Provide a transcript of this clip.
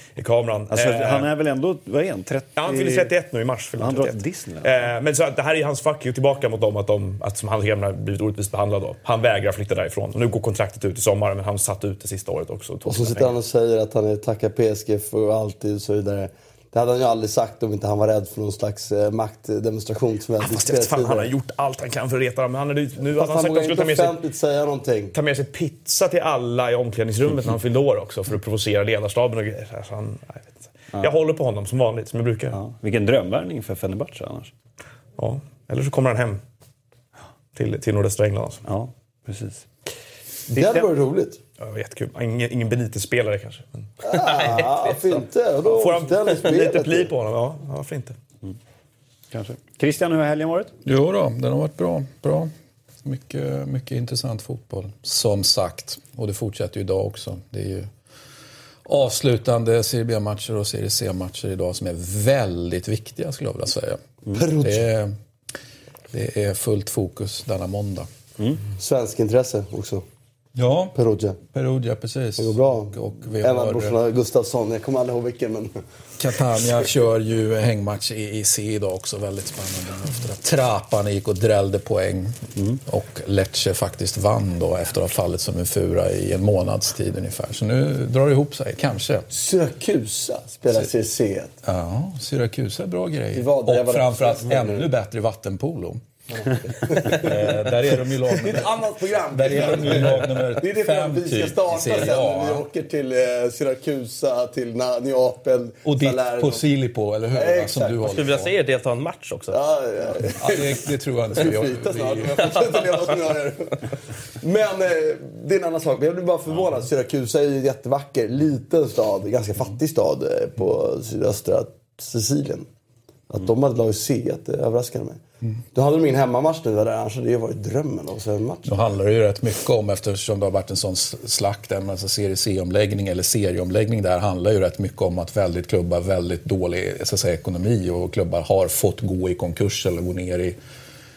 i kameran. Alltså, eh, han är väl ändå, vad är han, 30? Ja, han fyller 31 nu i mars. Han drar till Disneyland? Eh, men så det här är hans fuck you tillbaka mot dem att, de, att som han har blivit orättvist behandlad. Då. Han vägrar flytta därifrån. Och nu går kontraktet ut i sommar men han satt ut det sista året också. Och så sitter han och säger att han är tackar PSG för alltid och så vidare. Det hade han ju aldrig sagt om inte han var rädd för någon slags eh, maktdemonstration. Som ja, fast fan, han har gjort allt han kan för att reta dem. Han, hade, nu fast han, han vågar inte offentligt säga någonting. Ta med sig pizza till alla i omklädningsrummet när han fyllde år också för att provocera ledarstaben och grejer. Alltså han, jag, ja. jag håller på honom som vanligt, som jag brukar. Ja. Vilken drömvärvning för Fenerbahce annars. Ja, eller så kommer han hem till, till nordöstra England. Alltså. Ja, precis. Det hade varit roligt. Ja, jättekul. Ingen, ingen Benitez-spelare kanske. Men... Ah, varför inte? Då Får han lite pli på honom? Ja, varför inte? Mm. Kanske. Christian, hur har helgen varit? Jo då, den har varit bra. bra. Mycket, mycket intressant fotboll, som sagt. Och det fortsätter ju idag också. Det är ju avslutande Serie B-matcher och Serie C-matcher idag som är väldigt viktiga skulle jag vilja säga. Mm. Det, är, det är fullt fokus denna måndag. Mm. Svensk intresse också. Ja, Perugia. Perugia precis. Det går bra. Och, och vi en av brorsorna, Gustafsson, jag kommer aldrig ihåg vilken men... Catania kör ju hängmatch i, i C idag också, väldigt spännande. Efter att Trapani gick och drällde poäng. Mm. Och Lecce faktiskt vann då efter att ha fallit som en fura i en månads tid ungefär. Så nu drar det ihop sig, kanske. Syrakusa spelar Serie C. Ja, Syrakusa är bra grej. Och framförallt ännu bättre vattenpolo. Eh, där är de ju lag Det är ett annat program. Där är de ju lag nummer Det är det program fem vi ska typ, starta sen när vi åker till eh, Syrakusa, till Na- Neapel, Och ditt Salerno. på Silipo, eller hur? Exakt. Som du Skulle håller vilja se er delta i en match också. Ja, ja, ja. Ja, det, det tror jag inte. Jag flytta snart, men jag fortsätter leva som jag gör. Men eh, det är en annan sak. Jag blir bara förvånad. Syrakusa är ju en jättevacker, liten stad, ganska fattig stad eh, på sydöstra Sicilien. Att de hade lag C, det överraskade mig. Då hade de ingen hemmamatch nu, där, annars hade det ju varit drömmen att en match. Då handlar det ju rätt mycket om, eftersom det har varit en sån slakt, en alltså serie C-omläggning eller serieomläggning där, handlar ju rätt mycket om att väldigt klubbar väldigt dålig så att säga, ekonomi och klubbar har fått gå i konkurs eller gå ner i